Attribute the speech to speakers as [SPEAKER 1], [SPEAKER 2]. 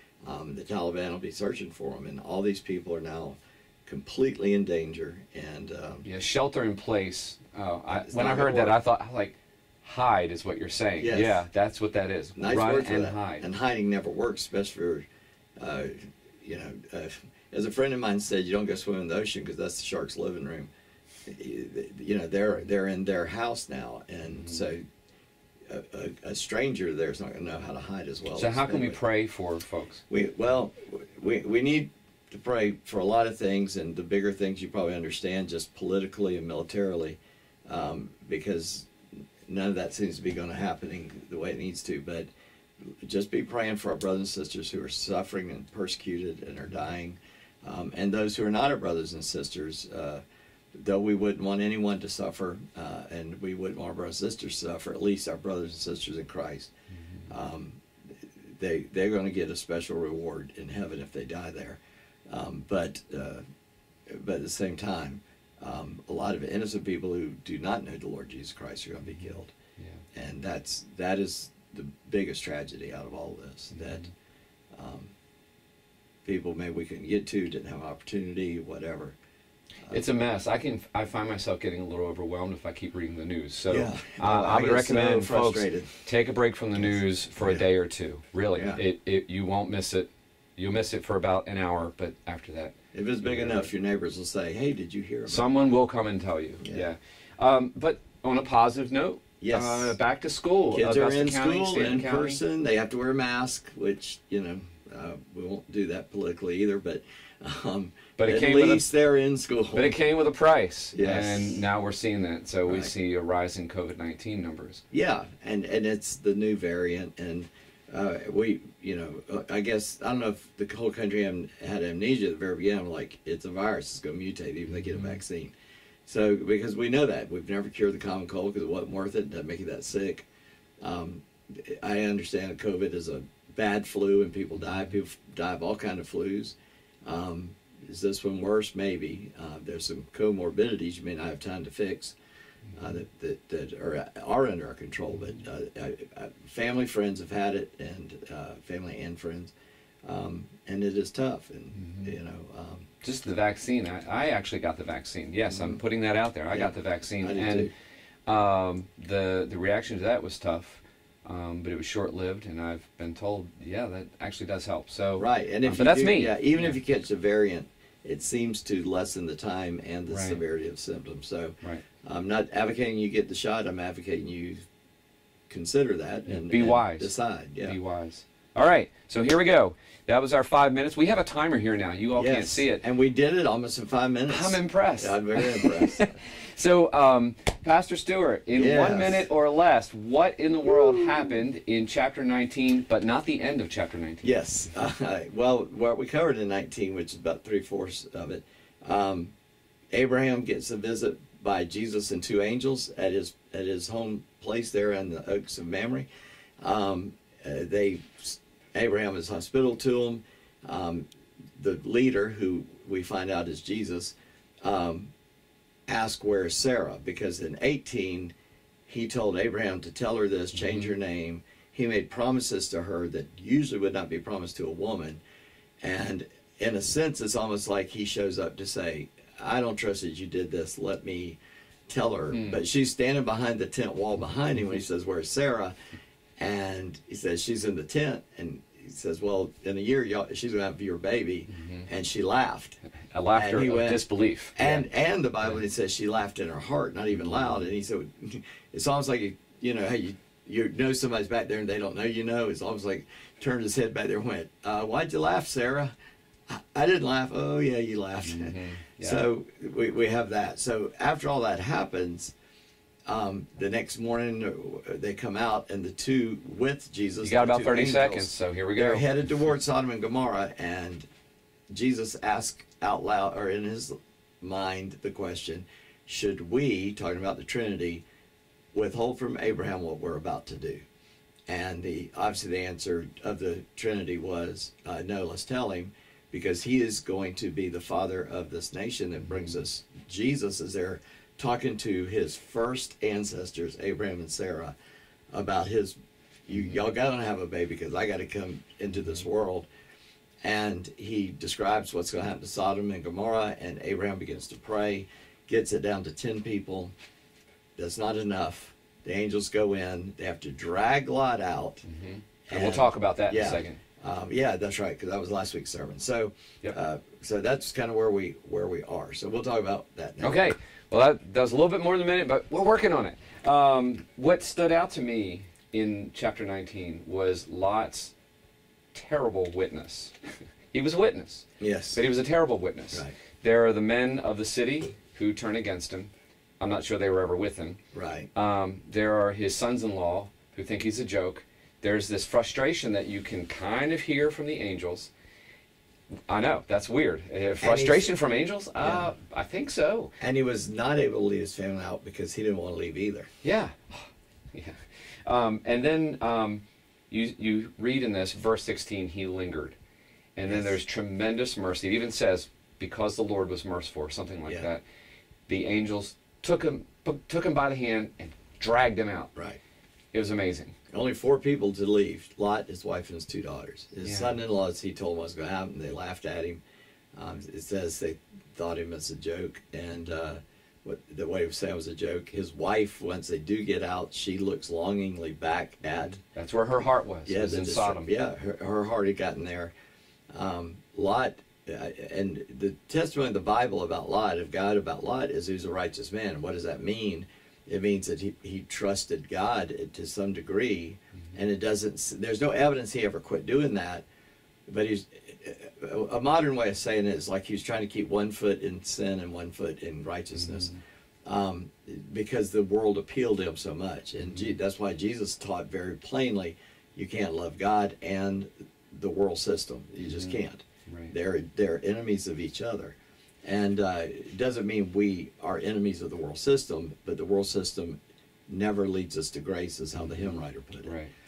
[SPEAKER 1] Mm-hmm.
[SPEAKER 2] Um, the Taliban will be searching for them, and all these people are now completely in danger. And um,
[SPEAKER 1] Yeah, shelter in place. Uh, I, when I heard that, I thought like hide is what you're saying.
[SPEAKER 2] Yes.
[SPEAKER 1] Yeah, that's what that is.
[SPEAKER 2] Nice
[SPEAKER 1] Run
[SPEAKER 2] word for
[SPEAKER 1] and hide.
[SPEAKER 2] And hiding never works, especially for, uh, you know, uh, as a friend of mine said, you don't go swim in the ocean because that's the shark's living room. You know, they're they're in their house now, and
[SPEAKER 1] Mhm.
[SPEAKER 2] so a, a, a stranger there's not going to know how to hide as well.
[SPEAKER 1] so
[SPEAKER 2] as
[SPEAKER 1] how can we pray for folks?
[SPEAKER 2] We well, we we need to pray for a lot of things, and the bigger things you probably understand, just politically and militarily, um, because none of that seems to be going to happening the way it needs to. But just be praying for our brothers and sisters who are suffering and persecuted and are dying, um, and those who are not our brothers and sisters. Uh, though we wouldn't want anyone to suffer, uh, and we wouldn't want our brothers and sisters to suffer, at least our brothers and sisters in Christ. Um, they they're going to get a special reward in heaven if they die there. Um, but uh, but at the same time, um, a lot of innocent people who do not know the Lord Jesus Christ are going to be killed,
[SPEAKER 1] Yeah.
[SPEAKER 2] and that's that is the biggest tragedy out of all this. That um, people maybe we couldn't get to didn't have opportunity, whatever. Uh,
[SPEAKER 1] It's a mess. I can I find myself getting a little overwhelmed if I keep reading the news. So
[SPEAKER 2] Yeah.
[SPEAKER 1] uh, I
[SPEAKER 2] I
[SPEAKER 1] would recommend
[SPEAKER 2] so
[SPEAKER 1] folks take a break from the news for a day or two. Really,
[SPEAKER 2] Yeah.
[SPEAKER 1] it, it you won't miss it. You'll miss it for about an hour, but after that,
[SPEAKER 2] if it's big
[SPEAKER 1] Yeah.
[SPEAKER 2] enough, your neighbors will say, "Hey, did you hear about?"
[SPEAKER 1] someone will come and tell you.
[SPEAKER 2] Yeah.
[SPEAKER 1] Yeah. Um, but on a positive note,
[SPEAKER 2] Yes.
[SPEAKER 1] uh, back to school.
[SPEAKER 2] Kids
[SPEAKER 1] uh,
[SPEAKER 2] are in
[SPEAKER 1] County,
[SPEAKER 2] school in
[SPEAKER 1] County.
[SPEAKER 2] person. They have to wear a mask, which you know uh, we won't do that politically either. But um,
[SPEAKER 1] But it
[SPEAKER 2] at
[SPEAKER 1] came with a-
[SPEAKER 2] least they're in school.
[SPEAKER 1] But it came with a price.
[SPEAKER 2] Yes.
[SPEAKER 1] And now we're seeing that. So we see a rise in COVID 19 numbers.
[SPEAKER 2] yeah, and and it's the new variant, and uh, we you know uh, I guess I don't know if the whole country had amnesia at the very beginning. Like it's a virus, it's going to mutate even if they get a
[SPEAKER 1] Mhm.
[SPEAKER 2] vaccine. So because we know that we've never cured the common cold because it wasn't worth it, doesn't make you that sick. Um, I understand COVID is a bad flu and people die. People die of all kind of flus. Um, is this one worse? Maybe. Uh, there's some comorbidities you may not have time to fix uh, that, that, that are, are under our control. But uh, family, friends have had it, and uh, family and friends. Um, and it is tough. And,
[SPEAKER 1] Mhm.
[SPEAKER 2] you know, um,
[SPEAKER 1] Just the vaccine. I, I actually got the vaccine. Yes, I'm
[SPEAKER 2] Mhm.
[SPEAKER 1] putting that out there. I
[SPEAKER 2] Yeah.
[SPEAKER 1] got the vaccine. And um, the, the reaction to that was tough. Um, but it was short lived, and I've been told, yeah, that actually does help. So,
[SPEAKER 2] Right, and if you
[SPEAKER 1] but that's
[SPEAKER 2] do-
[SPEAKER 1] me.
[SPEAKER 2] Yeah, even if you catch a variant, it seems to lessen the time and the
[SPEAKER 1] Right.
[SPEAKER 2] severity of symptoms. So
[SPEAKER 1] right.
[SPEAKER 2] I'm not advocating you get the shot. I'm advocating you consider that and
[SPEAKER 1] be
[SPEAKER 2] and
[SPEAKER 1] wise.
[SPEAKER 2] Decide. Yeah.
[SPEAKER 1] Be wise. All right, so here we go. That was our five minutes. We have a timer here now. You all can't see it.
[SPEAKER 2] And we did it almost in five minutes.
[SPEAKER 1] I'm impressed.
[SPEAKER 2] I'm very impressed.
[SPEAKER 1] So, um, Pastor Stewart, in
[SPEAKER 2] Yes.
[SPEAKER 1] one minute or less, what in the world happened in chapter 19, but not the end of chapter 19?
[SPEAKER 2] yes. Uh, well, what we covered in 19, which is about three fourths of it, um, Abraham gets a visit by Jesus and two angels at his at his home place there in the Oaks of Mamre. Um, uh, they Abraham is hospitable to him. Um, the leader, who we find out is Jesus, um, asked where is Sarah because in 18 he told Abraham to tell her this, change her name. He made promises to her that usually would not be promised to a woman, and in a sense, it's almost like he shows up to say, "I don't trust that you did this. Let me." Tell her, but she's standing behind the tent wall behind him when he says, "Where's Sarah?" And he says she's in the tent. And he says well in a year y'all, she's gonna have your baby. And she laughed.
[SPEAKER 1] A laughter
[SPEAKER 2] And he
[SPEAKER 1] of
[SPEAKER 2] went-
[SPEAKER 1] disbelief.
[SPEAKER 2] and and the bible it says she laughed in her heart not even loud. And he said it's almost like you, you know hey, you you know somebody's back there and they don't know you know. It's almost like turned his head back there and went uh, why'd you laugh sarah? I, didn't laugh. Oh yeah you laughed.
[SPEAKER 1] Yeah.
[SPEAKER 2] so we, we have that. So after all that happens um, the next morning uh, they come out and the two with jesus
[SPEAKER 1] you got about 30
[SPEAKER 2] angels,
[SPEAKER 1] seconds, so here we go.
[SPEAKER 2] they're headed towards Sodom and Gomorrah, and Jesus asked out loud, or in his mind, the question: Should we, talking about the Trinity, withhold from Abraham what we're about to do? And the obviously the answer of the Trinity was uh, no. Let's tell him, because he is going to be the father of this nation that brings us. Jesus is there talking to his first ancestors, Abraham and Sarah, about his you y'all gotta have a baby because I gotta come into this world. And he describes what's gonna happen to Sodom and Gomorrah, and Abraham begins to pray, gets it down to ten people. That's not enough. The angels go in. They have to drag Lot out.
[SPEAKER 1] and we'll talk about that in a
[SPEAKER 2] yeah.
[SPEAKER 1] second.
[SPEAKER 2] Um, yeah, that's right, because that was last week's sermon. So,
[SPEAKER 1] Yep.
[SPEAKER 2] uh, so that's kind of where we where we are. So we'll talk about that now.
[SPEAKER 1] Okay. Well, that, that was a little bit more than a minute, but we're working on it. Um, what stood out to me in chapter 19 was Lot's terrible witness. he was a witness,
[SPEAKER 2] Yes.
[SPEAKER 1] but he was a terrible witness.
[SPEAKER 2] Right.
[SPEAKER 1] There are the men of the city who turn against him. I'm not sure they were ever with him.
[SPEAKER 2] Right.
[SPEAKER 1] Um, there are his sons-in-law who think he's a joke. There's this frustration that you can kind of hear from the angels. I know that's weird. Uh, frustration from angels? Uh, I think so.
[SPEAKER 2] And he was not able to leave his family out because he didn't want to leave either.
[SPEAKER 1] Yeah, yeah. Um, and then um, you you read in this verse 16, he lingered, and then there's tremendous mercy. It even says because the Lord was merciful, or something like
[SPEAKER 2] Yeah.
[SPEAKER 1] that. The angels took him took him by the hand and dragged him out.
[SPEAKER 2] Right.
[SPEAKER 1] It was amazing.
[SPEAKER 2] Only four people to leave: Lot, his wife, and his two daughters. His
[SPEAKER 1] Yeah.
[SPEAKER 2] son-in-laws, he told him was going to happen. They laughed at him. Um, it says they thought him as a joke, and uh, what the way he was saying was a joke. His wife, once they do get out, she looks longingly back at
[SPEAKER 1] That's where her heart was.
[SPEAKER 2] yeah,
[SPEAKER 1] was in Sodom.
[SPEAKER 2] Yeah, her, her heart had gotten there. Um, Lot, uh, and the testimony of the Bible about Lot, of God about Lot, is he's a righteous man. What does that mean? It means that he, he trusted God to some degree, mm-hmm. and it doesn't. There's no evidence he ever quit doing that. But he's a modern way of saying it is like he was trying to keep one foot in sin and one foot in righteousness. Mm-hmm. Um, because the world appealed to him so much, and mm-hmm. Je- that's why Jesus taught very plainly, you can't love God and the world system. You just can't.
[SPEAKER 1] Right.
[SPEAKER 2] They're they're enemies of each other, and uh, it doesn't mean we are enemies of the world system, but the world system never leads us to grace, is how the hymn writer put it.
[SPEAKER 1] Right.